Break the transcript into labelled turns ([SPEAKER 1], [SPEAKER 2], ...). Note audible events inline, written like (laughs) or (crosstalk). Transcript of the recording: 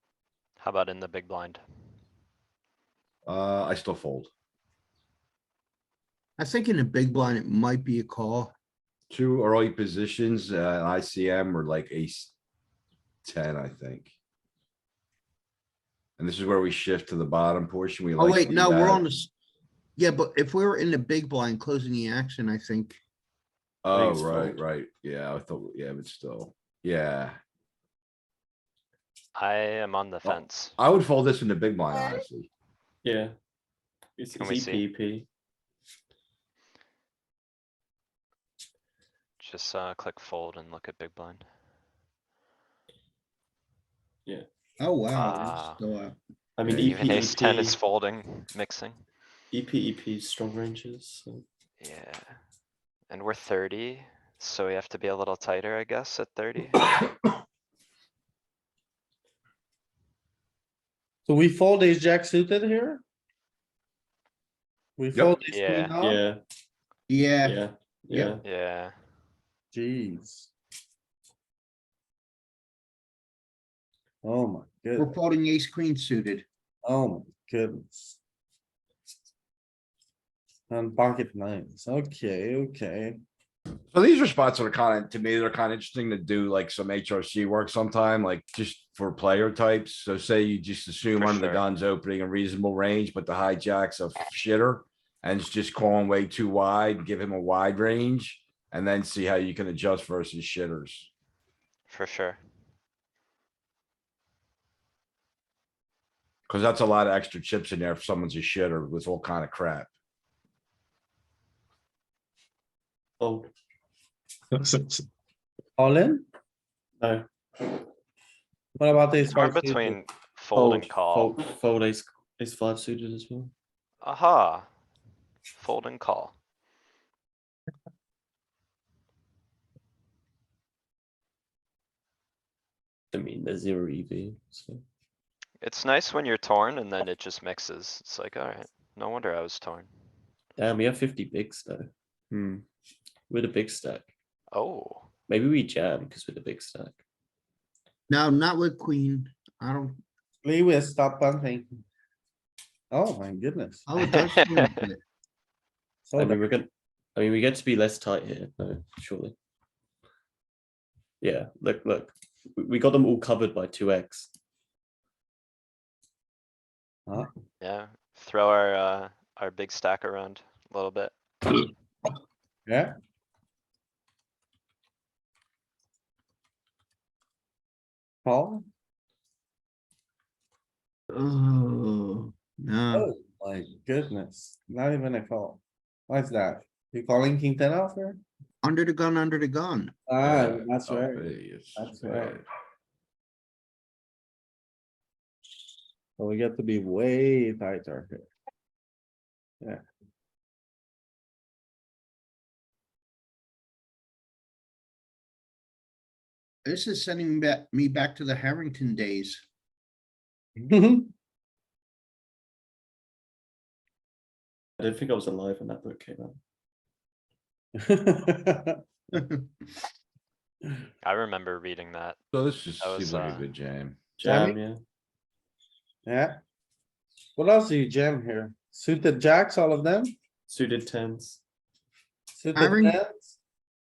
[SPEAKER 1] How about in the big blind?
[SPEAKER 2] Uh, I still fold.
[SPEAKER 3] I think in the big blind, it might be a call.
[SPEAKER 2] Two early positions, uh, ICM were like ace ten, I think. And this is where we shift to the bottom portion. We
[SPEAKER 3] Oh,
[SPEAKER 2] like.
[SPEAKER 3] wait,
[SPEAKER 2] seeing
[SPEAKER 3] no, we're
[SPEAKER 2] that.
[SPEAKER 3] on this. Yeah, but if we were in the big blind closing the action, I think,
[SPEAKER 2] Oh,
[SPEAKER 4] it's
[SPEAKER 2] right,
[SPEAKER 4] fold.
[SPEAKER 2] right. Yeah, I thought, yeah, but still, yeah.
[SPEAKER 1] I am on the
[SPEAKER 2] Oh.
[SPEAKER 1] fence.
[SPEAKER 2] I would fold this in the big blind, honestly.
[SPEAKER 4] Yeah. It's,
[SPEAKER 1] Can
[SPEAKER 4] it's E
[SPEAKER 1] we see?
[SPEAKER 4] EPP.
[SPEAKER 1] Just uh, click fold and look at big blind.
[SPEAKER 3] oh, wow. uh,
[SPEAKER 1] Ah.
[SPEAKER 3] it's still out.
[SPEAKER 4] I mean, E
[SPEAKER 2] Yeah,
[SPEAKER 1] Even
[SPEAKER 4] EP,
[SPEAKER 1] ace ten is
[SPEAKER 4] EP,
[SPEAKER 1] folding, mixing.
[SPEAKER 4] EP, EP, E strong ranges. So.
[SPEAKER 1] Yeah. And we're thirty, so we have to be a little tighter, I guess, at (coughs) thirty.
[SPEAKER 5] So we fold ace jack suited here? We
[SPEAKER 2] Yep.
[SPEAKER 5] fold ace
[SPEAKER 1] Yeah.
[SPEAKER 5] queen off?
[SPEAKER 4] Yeah,
[SPEAKER 3] Yeah.
[SPEAKER 4] Oh, yeah, yeah.
[SPEAKER 3] Yep.
[SPEAKER 1] Yeah,
[SPEAKER 5] Jeez. Oh my
[SPEAKER 3] We're
[SPEAKER 5] goodness,
[SPEAKER 3] folding ace queen suited.
[SPEAKER 5] oh my goodness. And pocket nines, okay, okay.
[SPEAKER 2] So these are spots that are kind of, to me, they're kind of interesting to do like some HRC work sometime, like just for player types. So say you just assume
[SPEAKER 1] For
[SPEAKER 2] under the
[SPEAKER 1] sure.
[SPEAKER 2] guns opening a reasonable range, but the hijacks a shitter. And it's just calling way too wide, give him a wide range and then see how you can adjust versus shitters.
[SPEAKER 1] for sure.
[SPEAKER 2] Cause that's a lot of extra chips in there if someone's a shitter with all kind of crap.
[SPEAKER 4] Oh,
[SPEAKER 5] All in?
[SPEAKER 4] no.
[SPEAKER 5] What about ace?
[SPEAKER 1] Or
[SPEAKER 5] five suited?
[SPEAKER 1] between fold and call.
[SPEAKER 4] Fold, fold ace, ace five suited as well.
[SPEAKER 1] Aha. Fold and call.
[SPEAKER 4] I mean, there's zero EV, so.
[SPEAKER 1] It's nice when you're torn and then it just mixes. It's like, alright, no wonder I was torn.
[SPEAKER 4] Damn, we have fifty bigs though. Hmm. With a big stack.
[SPEAKER 1] Oh,
[SPEAKER 4] Maybe we jam because we're the big stack.
[SPEAKER 3] No, not with queen. I don't.
[SPEAKER 5] Lewis, stop pumping. Oh my goodness.
[SPEAKER 3] I would touch queen, but
[SPEAKER 5] So
[SPEAKER 4] I mean, we're gonna. I mean, we get to be less tight here, no, surely. Yeah, look, look, we, we got them all covered by two X.
[SPEAKER 1] yeah. Throw our, uh, our big stack around a little bit.
[SPEAKER 5] Yeah. Call?
[SPEAKER 3] Oh, no.
[SPEAKER 5] Oh, my goodness, not even a call. Why's that? You calling king ten off here?
[SPEAKER 3] Under the gun, under the gun.
[SPEAKER 5] Ah,
[SPEAKER 2] Yeah,
[SPEAKER 5] that's
[SPEAKER 2] Oh,
[SPEAKER 5] right.
[SPEAKER 2] hey, it's
[SPEAKER 5] That's
[SPEAKER 2] bad.
[SPEAKER 5] right. So we got to be way tighter here. Yeah.
[SPEAKER 3] This is sending me back, me back to the Harrington days.
[SPEAKER 5] (laughs)
[SPEAKER 4] I don't think I was alive when that book came out.
[SPEAKER 1] I remember reading that.
[SPEAKER 2] So this just
[SPEAKER 1] That was,
[SPEAKER 2] seems like
[SPEAKER 1] uh,
[SPEAKER 2] a good jam.
[SPEAKER 4] Jam,
[SPEAKER 5] Jamming?
[SPEAKER 4] yeah.
[SPEAKER 5] Yeah. What else do you jam here? Suited jacks, all of them?
[SPEAKER 4] Suited tens.
[SPEAKER 5] Suited
[SPEAKER 3] Hiring-
[SPEAKER 5] tens?